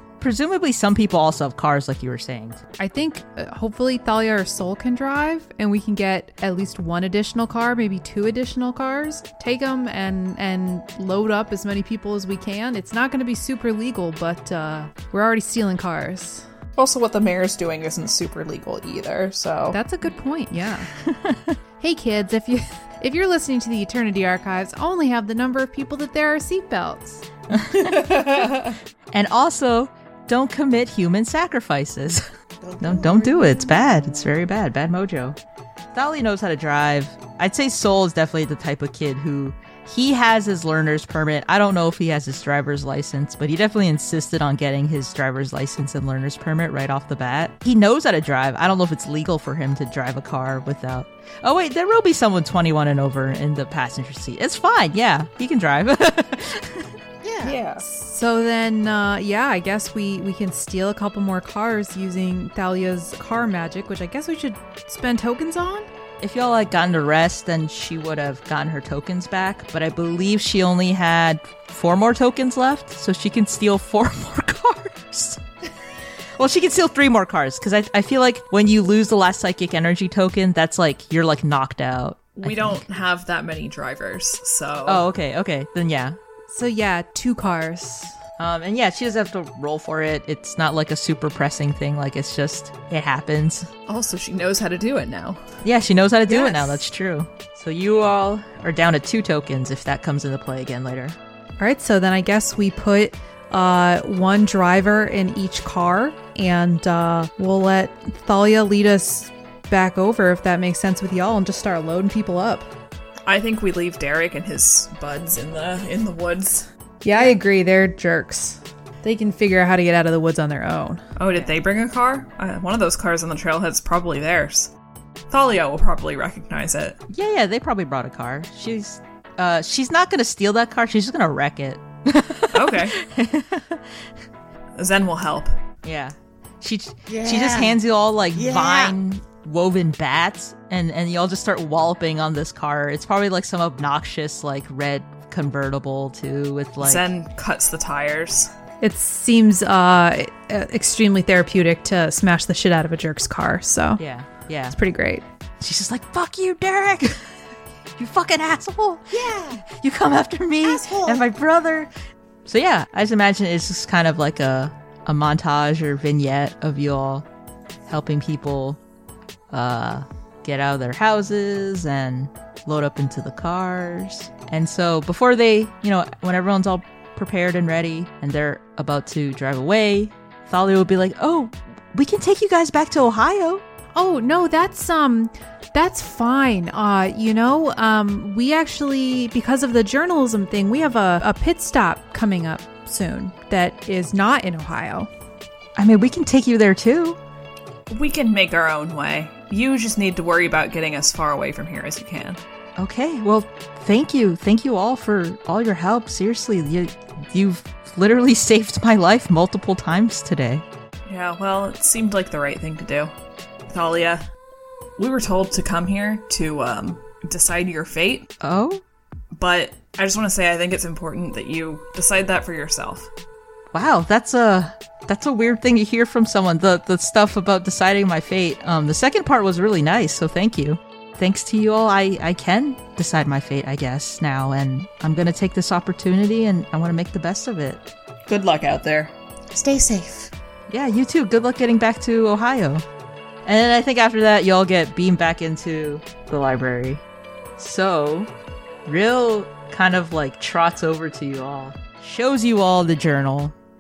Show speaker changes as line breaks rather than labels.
Presumably, some people also have cars, like you were saying.
I think uh, hopefully Thalia or Soul can drive, and we can get at least one additional car, maybe two additional cars. Take them and and load up as many people as we can. It's not going to be super legal, but uh, we're already stealing cars.
Also, what the mayor's doing isn't super legal either, so.
That's a good point. Yeah. hey kids, if you if you're listening to the Eternity Archives, only have the number of people that there are seatbelts.
And also, don't commit human sacrifices. don't don't do it. It's bad. It's very bad. Bad mojo. Dolly knows how to drive. I'd say Soul is definitely the type of kid who he has his learner's permit. I don't know if he has his driver's license, but he definitely insisted on getting his driver's license and learner's permit right off the bat. He knows how to drive. I don't know if it's legal for him to drive a car without. Oh wait, there will be someone 21 and over in the passenger seat. It's fine. Yeah, he can drive.
Yeah.
yeah.
So then, uh, yeah, I guess we we can steal a couple more cars using Thalia's car magic, which I guess we should spend tokens on.
If y'all had gotten to rest, then she would have gotten her tokens back. But I believe she only had four more tokens left, so she can steal four more cars. well, she can steal three more cars because I, I feel like when you lose the last psychic energy token, that's like you're like knocked out.
We don't have that many drivers, so.
Oh, okay, okay, then yeah.
So yeah, two cars.
Um, and yeah, she doesn't have to roll for it. It's not like a super pressing thing. Like it's just it happens.
Also, she knows how to do it now.
Yeah, she knows how to do it now. That's true. So you all are down to two tokens if that comes into play again later.
All right, so then I guess we put uh, one driver in each car, and uh, we'll let Thalia lead us back over if that makes sense with y'all, and just start loading people up.
I think we leave Derek and his buds in the in the woods.
Yeah, I agree. They're jerks. They can figure out how to get out of the woods on their own.
Oh, did they bring a car? Uh, one of those cars on the trailhead's probably theirs. Thalia will probably recognize it.
Yeah, yeah, they probably brought a car. She's uh she's not gonna steal that car, she's just gonna wreck it.
Okay. Zen will help.
Yeah. She
yeah.
she just hands you all like
Yeah.
vine woven bats and and y'all just start walloping on this car. It's probably like some obnoxious like red convertible too with like
Zen cuts the tires.
It seems uh, extremely therapeutic to smash the shit out of a jerk's car, so
Yeah, yeah.
it's pretty great.
She's just like, fuck you, Derek! you fucking asshole!
Yeah.
You come after me
Asshole.
and my brother. So yeah, I just imagine it's just kind of like a a montage or vignette of you all helping people uh get out of their houses and load up into the cars. And so before they, you know, when everyone's all prepared and ready and they're about to drive away, Thalia will be like, "Oh, we can take you guys back to Ohio."
Oh no, that's um that's fine. Uh you know, um we actually because of the journalism thing, we have a, a pit stop coming up soon that is not in Ohio.
I mean, we can take you there too.
We can make our own way. You just need to worry about getting as far away from here as you can.
Okay, well, thank you. Thank you all for all your help. Seriously, you, you've literally saved my life multiple times today.
Yeah, well, it seemed like the right thing to do. Thalia, we were told to come here to um, decide your fate,
Oh?
but I just want to say I think it's important that you decide that for yourself.
Wow, that's a that's a weird thing to hear from someone. The the stuff about deciding my fate. Um, the second part was really nice, so thank you. Thanks to you all, I I can decide my fate, I guess now, and I'm gonna take this opportunity, and I want to make the best of it.
Good luck out there.
Stay safe.
Yeah, you too. Good luck getting back to Ohio. And then I think after that, you all get beamed back into the library. So, Real kind of like trots over to you all, shows you all the journal,